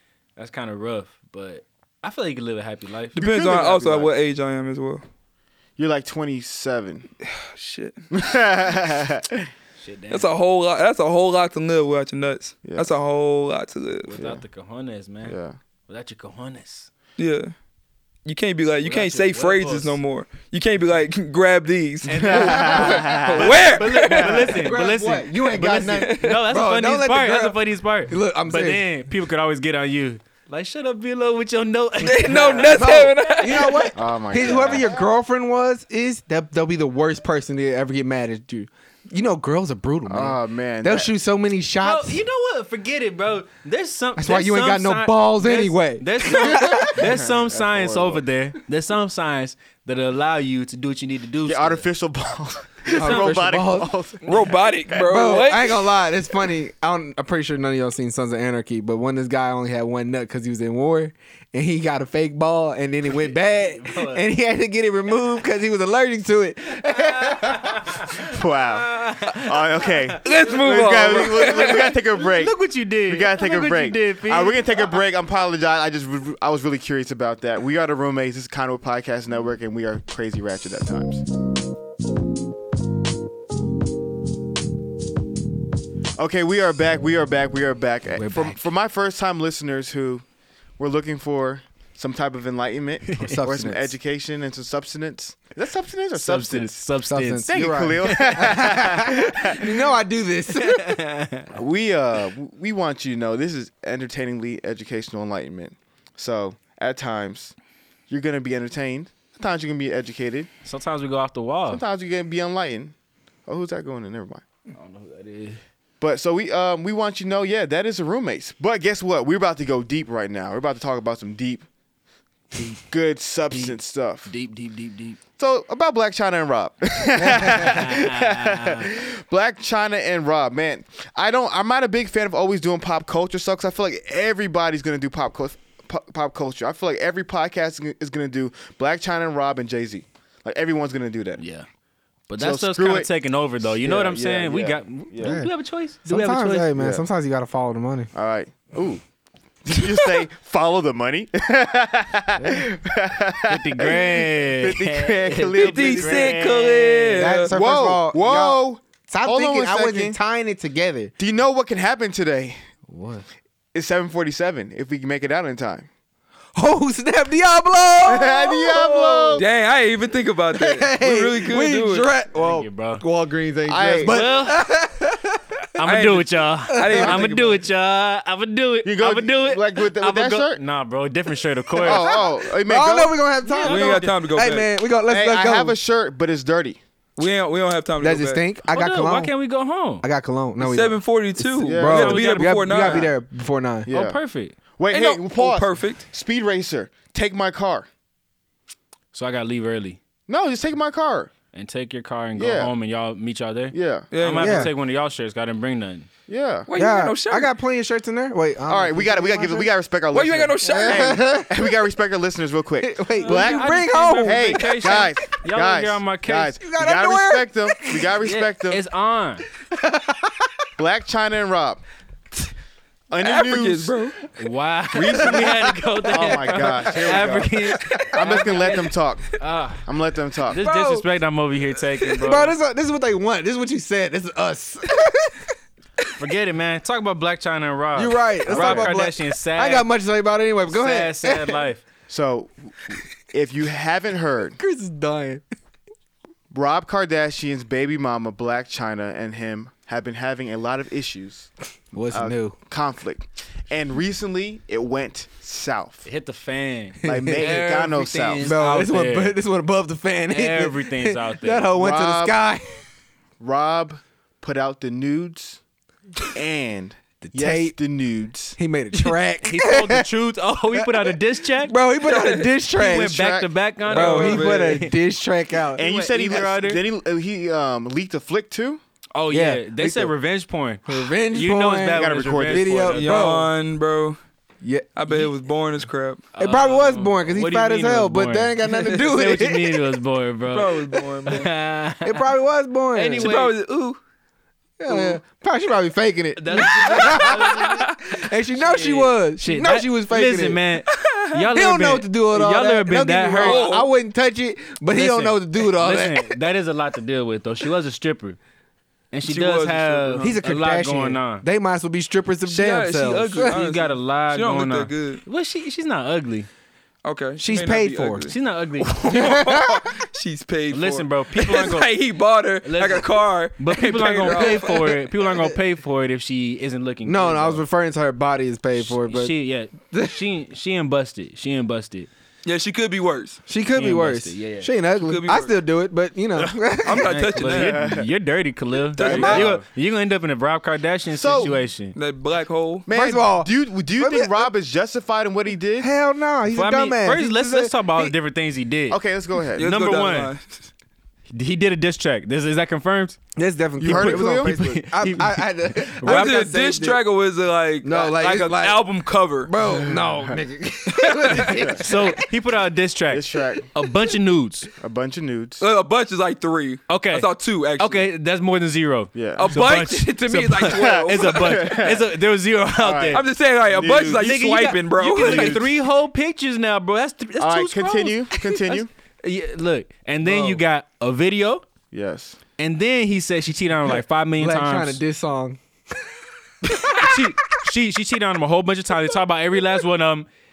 that's kind of rough. But I feel like you could live a happy life. depends could on live a also happy at what age I am as well. You're like 27. Shit. Shit, damn. That's a whole lot. That's a whole lot to live without your nuts. Yeah. That's a whole lot to live. Without the cojones, man. Yeah. Without your cojones. Yeah. You can't be like you Without can't say your phrases huevos. no more. You can't be like grab these. And- Where? But, li- but listen, Grab but listen. what? You ain't got nothing. No, that's Bro, the don't funniest let the part. that's girl- the funniest part. Look, I'm but serious. then people could always get on you. Like, shut up, Bilo, with your note. no nuts having You know what? Oh my His- God. whoever your girlfriend was is that they'll be the worst person to ever get mad at you. You know, girls are brutal, man. Oh, man, they'll that- shoot so many Bro, shots. you know what? Forget it, bro. There's some. That's why there's you ain't some got no sci- balls there's- anyway. There's some, there's some science horrible. over there. There's some science that allow you to do what you need to do. The still. artificial balls. Artificial robotic balls. balls. robotic, bro. Bro, What? I ain't gonna lie, it's funny. I don't, I'm pretty sure none of y'all seen Sons of Anarchy, but when this guy only had one nut because he was in war, and he got a fake ball, and then it went bad, and he had to get it removed because he was allergic to it. Wow. Oh, okay. Let's move We on. gotta, bro. we- we- we gotta take a break. Look what you did. We gotta take Look a what break. You did, All right, we're gonna take a break. I apologize. I just I was really curious about that. We are the roommates. This is Conway Podcast Network, and we are crazy ratchet at times. Okay, we are back. We are back. We are back. for, for my first time listeners who were looking for some type of enlightenment or, some substance. education and some substance. Is that substance or substance. substance? Substance. Substance. Thank you, You're right. Khalil. You know, I do this. we uh we want you to know this is entertainingly educational enlightenment. So at times you're gonna be entertained. Sometimes you're gonna be educated. Sometimes we go off the wall. Sometimes you're gonna be enlightened. Oh, who's that going in? Never mind. I don't know who that is. But so we um we want you to know, yeah, that is the roommates. But guess what? We're about to go deep right now. We're about to talk about some deep, good substance stuff. Deep, deep, deep, deep. So about Black China and Rob. Black China and Rob, man. I don't. I'm not a big fan of always doing pop culture stuff 'cause I feel like everybody's gonna do pop culture. Pop, pop culture. I feel like every podcast is gonna do Black China and Rob and Jay Z. Like everyone's gonna do that. Yeah. But that So stuff's screw kind it. of taking over, though. You know Yeah, what I'm yeah, saying? We yeah. got. Do Yeah. we have a choice? Do we have a Sometimes, choice? hey man, Yeah. Uh, sometimes you gotta follow the money. All right. Ooh. Did you just say follow the money? 50 grand. 50 grand, Khalil, 50 grand. cent Khalil. That's- so first of all, Whoa, y'all- whoa. Stop Hold on thinking one I second. wasn't tying it together. Do you know what can happen today? What? It's 747 if we can make it out in time. Oh snap, Diablo! Diablo! Dang, I didn't even think about that. we really could we do it. dre- well, you, bro. Walgreens ain't Hey. dressed, but well, I'm gonna do it, y'all. didn't even I'm gonna think do it, y'all. I'm gonna do it. You go- I'm gonna do it. like with the- with I'ma that go- shirt? Nah, bro, different shirt, of course. Oh, oh. Hey, man, I don't go- know if we're gonna have time. We ain't got time to go hey back. man, we go. Let's Hey, let's I go. have a shirt, but it's dirty. We ain't, we don't have time to Does go it back. stink? I Hold got up, cologne. Why can't we go home? I got cologne. No, we don't. 742. Yeah. We have Bro, to be there you gotta- before 9. You gotta be there before nine. Yeah. Oh, perfect. Wait, Ain't hey, no- pause. oh, perfect. Speed racer, take my car. So I gotta leave early No, just take my car. and take your car and go Yeah. home, and y'all meet y'all there. Yeah, yeah. Yeah, I might have yeah. to take one of y'all shirts. 'cause I didn't bring none. Why you ain't Yeah, got no shirt? I got plenty of shirts in there. Wait. All right, we got to we got to give we got to respect our. Why you ain't got no listeners. shirt? Hey, we got to respect our listeners real quick. Wait, Black- you bring I just came home. back Hey, Vacation. guys, Y'all guys, get on my case. guys, You got we gotta underwear? respect them. We gotta respect them. It's on. Black China and Rob. Under Africans, news. bro. Wow. Recently had to go there. Oh my gosh. Here we go. African. I'm just gonna let them talk. Ah, I'm gonna let them talk. this Bro. disrespect I'm over here taking, bro. Bro, this is, this is what they want. This is what you said. This is us. Forget it, man. Talk about Black China and Rob. You're right. Let's Rob talk about Black- Kardashian. Sad. I ain't got much to say about it anyway. But go sad, ahead. sad life. So, if you haven't heard, Chris is dying. Rob Kardashian's baby mama, Black China, and him have been having a lot of issues, What's uh, new? conflict, and recently it went south. Hit the fan. Like Meg it got no Everything's south. No, out this one, there. this one above the fan. Everything's out there. That hoe went to the Rob- sky. Rob put out the nudes and the tape. the nudes. He made a track. He told the truth. Oh, he put out a diss check. bro, he put out a diss track. went back to back on bro, it. he put a diss track out. And you went said he either or there? then he, uh, he um, leaked a flick too. Oh yeah, Yeah, they he said said- revenge porn. Revenge you know it's porn. bad. You gotta when it's record revenge video, porn, though. yo. Yawn, bro. Yeah. I bet it was boring as crap. It probably was born because Um, what he do you fat mean as it hell, was but that ain't got nothing to Say do with what you it. mean it was boring, bro. Bro, it was boring, bro. It probably was born. Anyway. She probably was, ooh. yeah. Probably, she probably faking it. And she know she was. She know that- she was faking Listen, it. man. Y'all He ever don't been, know what to do with all Y'all that. ever been Don't that get me hurt? wrong, I wouldn't touch it, but he don't Listen, know what to do with all that. Listen, that is a lot to deal with, though. She was a stripper, and she, She does was a stripper, have huh? He's a lot Kardashian. going on. They might as well be strippers of damn she selves. ugly. She's got a lot She don't going look on. that good. Well, she she's not ugly. Okay. she She's may not paid be for. ugly. She's not ugly. She's paid for. Listen, bro, people aren't it's gonna- like he bought her like Listen. a car. But and people aren't paid her gonna pay off. for it. People aren't gonna pay for it if she isn't looking. No, good, no, I was bro. referring to her body is paid for it, but she she, yeah. She she ain't busted. She ain't busted. Yeah, she could be worse. could she be worse. busted, yeah, yeah. She ain't ugly. Could be I worse. still do it, but you know. I'm not touching But that. you're, you're dirty, Khalil. You're, him out. you're, you're gonna end up in a Rob Kardashian So- situation. That black hole. Man, First of all, do you, do you let me- think Rob is justified in what he did? Hell no, he's Well, a I mean, dumbass. first He's let's just let's a- talk about all he- the different things he did. Okay, let's go ahead. Yeah, let's Number go down the one. line. He did a diss track. This, is that confirmed? That's definitely You heard it, it, was on Khalil? Facebook. I, I, I, had to- I, Was got it a dish saved it. track or was it like No, uh, like, it's an like- album cover? Bro, no, nigga. So he put out a diss track, This track, a bunch of nudes. a bunch of nudes. Uh, A bunch is like three. Okay. I saw two actually. Okay, that's more than zero. Yeah. A It's a bunch, bunch. to It's a me is like bunch. twelve. It's a bunch. It's a, there was zero out there. I'm just saying, like a bunch is like Nigga, you got- swiping, bro. You got like Dude. three whole pictures now, bro. That's, th- that's All two right, scrolls. continue, continue. Yeah, look, and then you got a video, yes. and then he said she cheated on him like five million Black trying times. to diss song. she she she cheated on him a whole bunch of times. They talk about every last one. Um,